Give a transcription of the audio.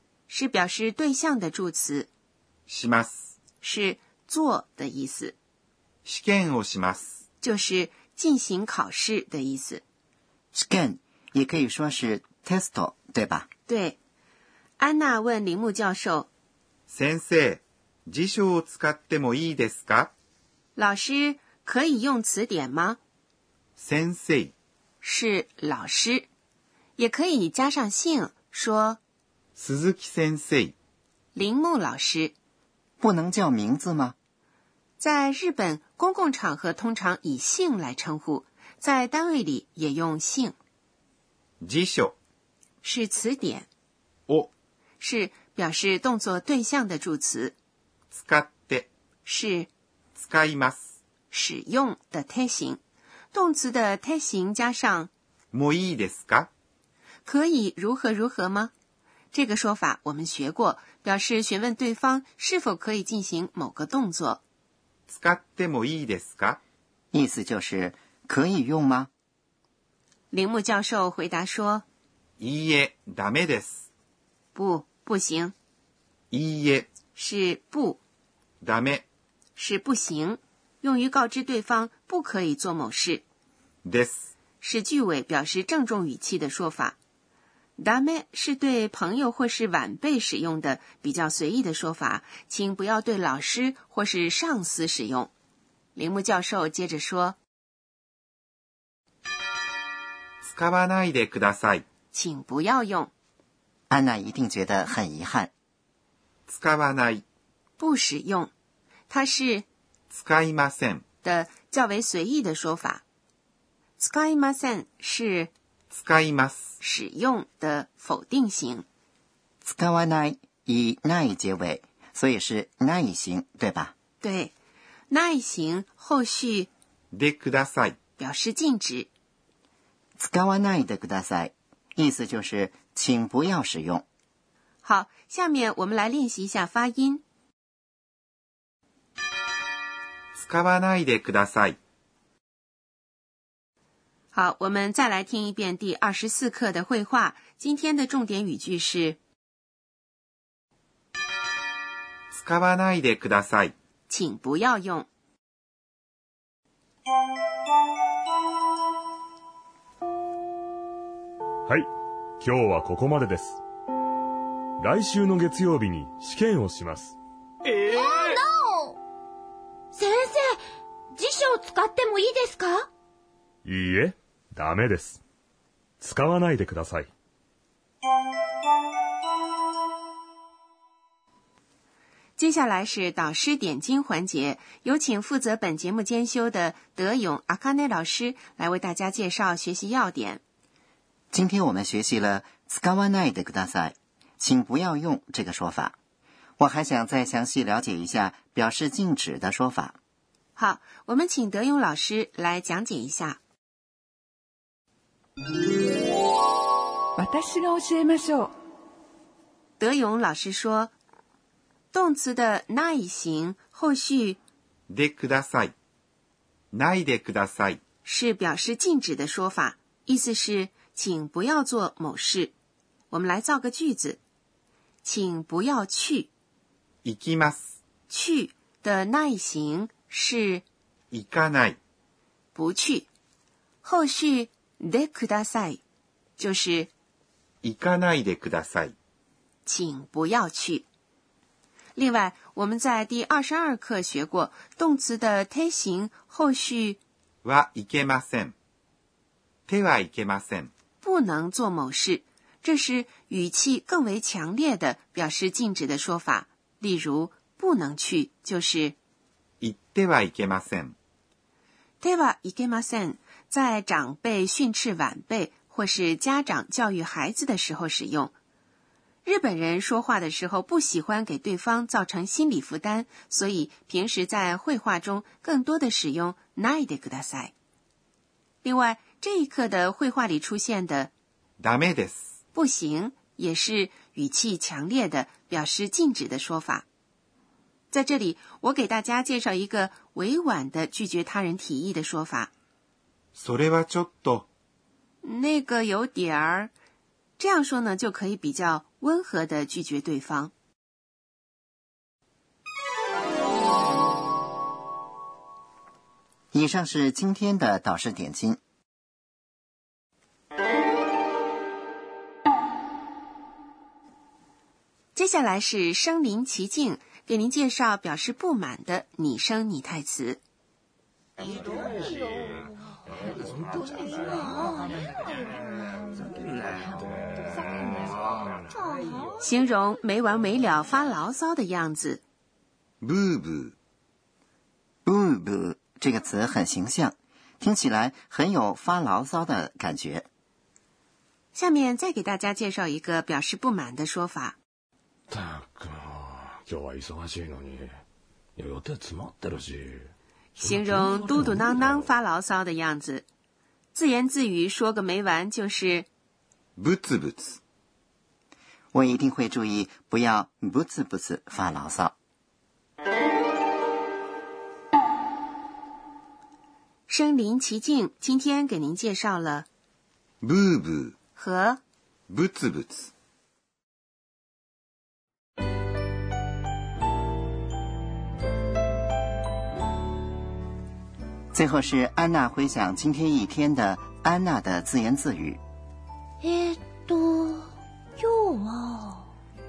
是表示对象的助词，します。是做的意思，試験をします。就是进行考试的意思。 scan 也可以说是 test，对吧？对，安娜问铃木教授先生、辞書を使ってもいいですか老师可以用词典吗？先生、是老师，也可以加上姓，说鈴木先生、铃木老师。不能叫名字吗？在日本公共场合通常以姓来称呼，在单位里也用姓。辞書是词典，を是表示动作对象的助词，使って是使います。使用的推形。动词的推形加上もういいですか可以如何如何吗？这个说法我们学过，表示询问对方是否可以进行某个动作。使ってもいいですか意思就是可以用吗？铃木教授回答说いいえ、ダメです。：“不，不行，いいえ、是不，ダメ是不行。”用于告知对方不可以做某事。です。是句尾表示郑重语气的说法。ダメ是对朋友或是晚辈使用的比较随意的说法，请不要对老师或是上司使用。铃木教授接着说使わないでください。：“请不要用，安娜一定觉得很遗憾。使わない、不使用。”它是使いません。的较为随意的说法。使いません是使います。使用的否定型。使わない以ない结尾，所以是ない型，对吧？对，耐型后续でください。表示禁止。使わないでください，意思就是请不要使用。好，下面我们来练习一下发音。使わないでください。好，我们再来听一遍第二十四课的绘画。今天的重点语句是使わないでください。 “请不要用”。はい、今日はここまでです。来週の月曜日に試験をします。先生、辞書を使ってもいいですかいいえ、ダメです。使わないでください。接下来是导师点睛环节，有请负责本节目监修的德勇阿卡内老师来为大家介绍学习要点。今天我们学习了“使わないでください”，请不要用这个说法。我还想再详细了解一下表示禁止的说法。好，我们请德勇老师来讲解一下。私が教えましょう。德勇老师说，动词的耐形后续でください。ないでください。是表示禁止的说法，意思是请不要做某事。我们来造个句子，请不要去。行きます。去的耐形是行かない。不去，后续でください就是行かないでください。请不要去。另外，我们在第二十二课学过动词的推形后续はいけません。手はいけません。不能做某事，这是语气更为强烈的表示禁止的说法。例如，不能去就是行ってはいけません。ではいけません，在长辈训斥晚辈或是家长教育孩子的时候使用。日本人说话的时候不喜欢给对方造成心理负担，所以平时在绘画中更多的使用ないでください。另外，这一课的绘画里出现的ダメです。 “不行”也是语气强烈的表示禁止的说法。在这里，我给大家介绍一个委婉的拒绝他人提议的说法。それはちょっと。那个有点儿，这样说呢，就可以比较温和的拒绝对方。以上是今天的导师点睛。接下来是身临其境，给您介绍表示不满的拟声拟态词。形容没完没了发牢骚的样子。ブーブー。 boo boo 这个词很形象，听起来很有发牢骚的感觉。下面再给大家介绍一个表示不满的说法。たくも今日は忙しいのにいや予定詰まってるし形容嘟嘟囔囔发牢骚的样子，自言自语说个没完，就是ブツブツ。我一定会注意，不要不次不次发牢骚。身临其境。今天给您介绍了ブーブー。和ブツブツ。最后是安娜回想今天一天的安娜的自言自语。えーっと、今日は、